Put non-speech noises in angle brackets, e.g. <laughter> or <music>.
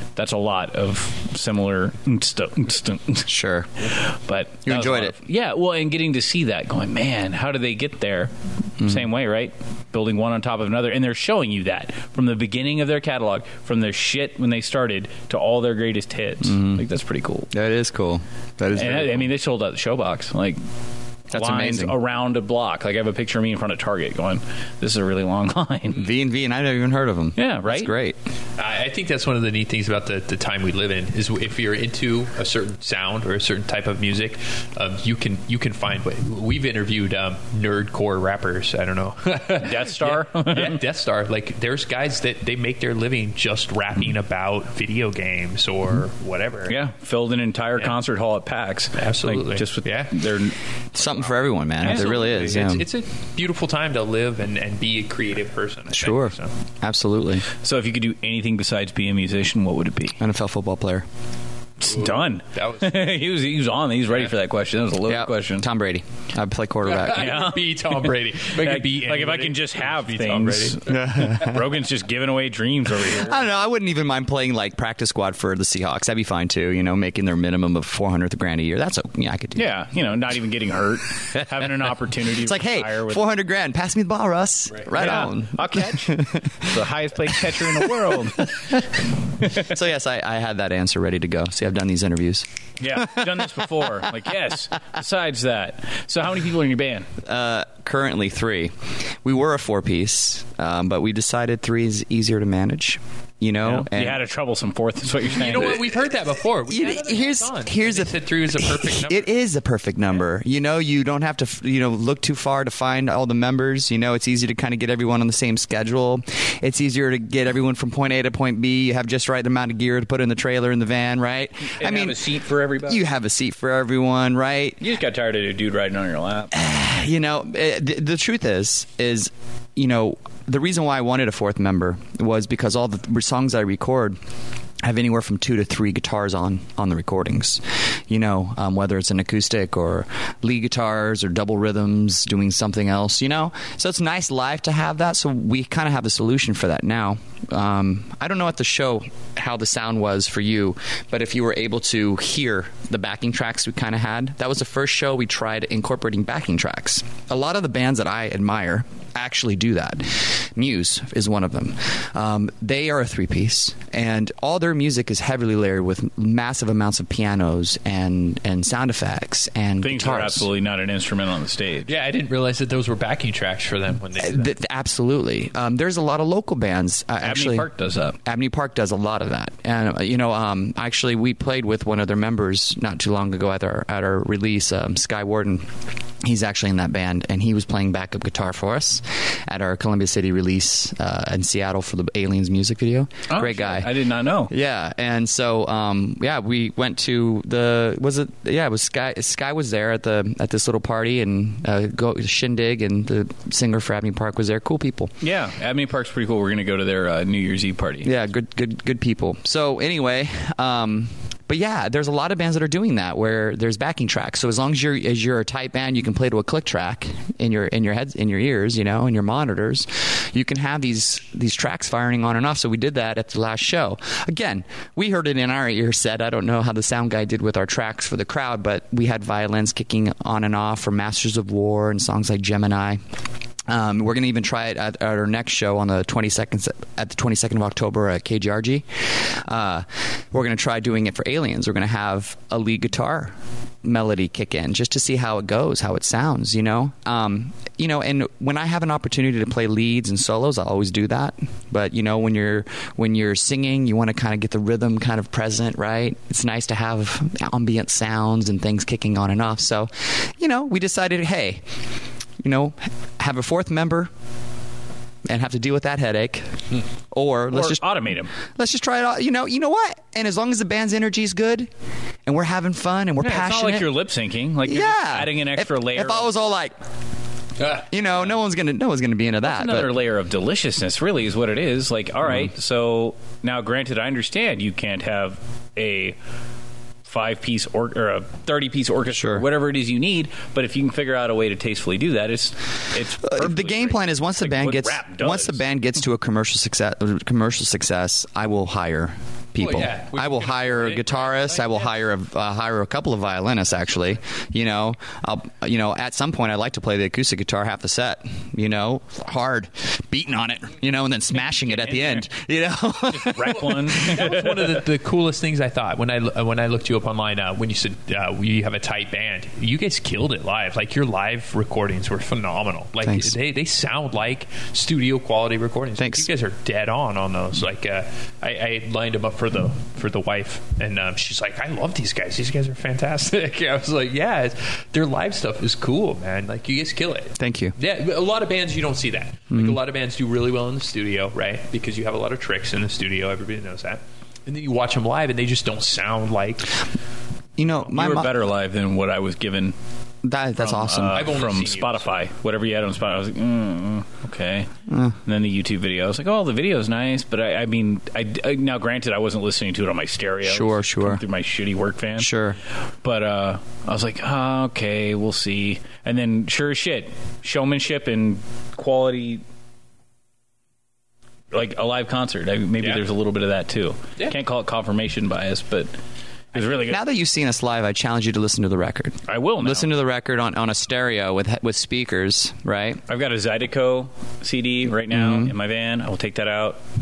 that's a lot of similar. <laughs> Sure. But that You was a lot enjoyed it. of- yeah. Well, and getting to see that, going, man, how do they get there? Mm-hmm. Same way, right? Building one on top of another, and they're showing you that from the beginning of their catalog, from their shit when they started to all their greatest hits. Mm-hmm. Like that's pretty cool. That is cool. That is. And very I, I mean, they sold out the showbox. Like. That's lines amazing. around a block. Like I have a picture of me in front of Target going, "This is a really long <laughs> line." V and V, and I never even heard of them. Yeah, right? That's great. I, I think that's one of the neat things about the, the time we live in is if you're into a certain sound or a certain type of music, um, you can you can find. wa- We've interviewed um, nerdcore rappers. I don't know, <laughs> Death Star? <laughs> yeah, yeah, Death Star. Like there's guys that they make their living just rapping about video games or whatever. Yeah, filled an entire concert hall at PAX. Absolutely. Like, just with Yeah. their Something for everyone, man. There really is. Yeah. It's, it's a beautiful time to live and, and be a creative person. I think, sure. so. Absolutely. So if you could do anything besides be a musician, what would it be? NFL football player. It's done. That <laughs> was- he was he was on. He was ready for that question. That was a loaded question. Tom Brady. I <laughs> <laughs> play quarterback. I could be Tom Brady. I could like, be like if I anybody. can just I could have be Tom things. <laughs> Rogan's just giving away dreams over here. I don't know. I wouldn't even mind playing like practice squad for the Seahawks. That'd be fine too. You know, making their minimum of four hundred grand a year. That's a, yeah, I could do. that. Yeah, you know, not even getting hurt, having an opportunity. It's like, hey, four four hundred grand. Pass me the ball, Russ. <laughs> Right, on. I'll catch the highest paid catcher in the world. so yes, I, I had that answer ready to go. See, I've done these interviews. Yeah, done this before. Like, yes. Besides that, so how many people are in your band? Currently three. We were a four piece, um, but we decided three is easier to manage. You know, you had a troublesome fourth. Is what you're saying. You know what? We've heard that before. We You- had other here's- guys on, here's and the- they said three was a <laughs> perfect number. It is a perfect number. You know, you don't have to, f- you know, look too far to find all the members. You know, it's easy to kind of get everyone on the same schedule. It's easier to get everyone from point A to point B. You have just right amount of gear to put in the trailer in the van, right? I mean, for everybody. you have a seat for everyone, right? You just got tired of a dude riding on your lap. you know, eh, the, the truth is, is you know, the reason why I wanted a fourth member was because all the songs I record have anywhere from two to three guitars on on the recordings. You know, um, whether it's an acoustic or lead guitars or double rhythms, doing something else. You know, so it's nice live to have that. So we kind of have a solution for that now. Um, I don't know at the show how the sound was for you, but if you were able to hear the backing tracks we kind of had, that was the first show we tried incorporating backing tracks. A lot of the bands that I admire actually do that. Muse is one of them. Um, they are a three piece, and all their music is heavily layered with massive amounts of pianos and, and sound effects and Things are guitars. absolutely not an instrument on the stage. Yeah, I didn't realize that those were backing tracks for them when they did that. Th- th- absolutely. Um, there's a lot of local bands. Uh, actually, Park does that. Abney Park does a lot of that, and uh, you know, um, actually, we played with one of their members not too long ago at our at our release, um, Sky Warden. He's actually in that band, and he was playing backup guitar for us at our Columbia City release uh, in Seattle for the Aliens music video. Oh, Great shit. guy. I did not know. Yeah, and so um, yeah, we went to the was it yeah it was Sky Sky was there at the at this little party and uh, go shindig and the singer for Abney Park was there. Cool people. Yeah, Abney Park's pretty cool. We're going to go to their uh, New Year's Eve party. Yeah, good, good, good people. So anyway, um, but yeah, there's a lot of bands that are doing that where there's backing tracks. So as long as you're as you're a tight band, you can play to a click track in your in your heads in your ears, you know, in your monitors. You can have these these tracks firing on and off. So we did that at the last show. Again, we heard it in our ear set. I don't know how the sound guy did with our tracks for the crowd, but we had violins kicking on and off from Masters of War and songs like Gemini. Um, we're going to even try it at, at our next show on the 22nd at the 22nd of October at KGRG. Uh, we're going to try doing it for Aliens. We're going to have a lead guitar melody kick in just to see how it goes, how it sounds. You know, um, you know, and when I have an opportunity to play leads and solos, I always do that. But you know, when you're when you're singing, you want to kind of get the rhythm kind of present, right? It's nice to have ambient sounds and things kicking on and off. So, you know, we decided, hey you know, have a fourth member and have to deal with that headache, or let's Hmm. Or just automate him. let's just try it out. You know, you know what? And as long as the band's energy is good, and we're having fun and we're Yeah, it's passionate, not like you're lip syncing. Like you're yeah, just adding an If- extra layer. Ah. If I was all like, you know, no one's gonna no one's gonna be into that. Another but- Mm-hmm. layer of deliciousness, really, is what it is. Like, all right, so now, granted, I understand you can't have a five piece or, or a thirty piece orchestra, Sure. whatever it is you need. But if you can figure out a way to tastefully do that, it's it's Uh, perfectly the game great. plan is once the Like band what gets rap does. once the band gets to a commercial success uh, commercial success, I will hire people. Well, yeah. I will We can hire a create guitarist. I will hire a uh, hire a couple of violinists. Actually, you know, I'll, you know, at some point I'd like to play the acoustic guitar half the set. You know, hard beating on it. You know, and then smashing it at the end. You know, <laughs> Rack one. That's one of the, <laughs> the coolest things I thought when I uh, when I looked you up online uh, when you said uh, you have a tight band. You guys killed it live. Like your live recordings were phenomenal. Like Thanks. they they sound like studio quality recordings. Thanks. You guys are dead on on those. Like uh, I, I lined them up for the for the wife, and um, she's like, I love these guys. These guys are fantastic. <laughs> I was like, yeah, it's, their live stuff is cool, man. Like you guys kill it. thank you. Yeah, but a lot of bands you don't see that. Like a lot of bands do really well in the studio, right? Because you have a lot of tricks in the studio. Everybody knows that. And then you watch them live, and they just don't sound like. You know, my You were mo- better live than what I was given. that, that's from, awesome. uh, I've only from seen you, Spotify, whatever you had on Spotify. I was like, mm, okay. And then the YouTube video. I was like, oh, the video's nice, but I, I mean, I, I- now granted, I wasn't listening to it on my stereo. It Sure, was sure. coming Through my shitty work fan. Sure. But uh, I was like, ah, okay, we'll see. And then, sure as shit, showmanship and quality. Like a live concert, I, maybe Yeah. there's a little bit of that too. Can't call it confirmation bias, but it was really good. now that you've seen us live, I challenge you to listen to the record. I will now. Listen to the record on, on a stereo with he- with speakers, right? I've got a Zydeco CD right now Mm-hmm. in my van. I will take that out.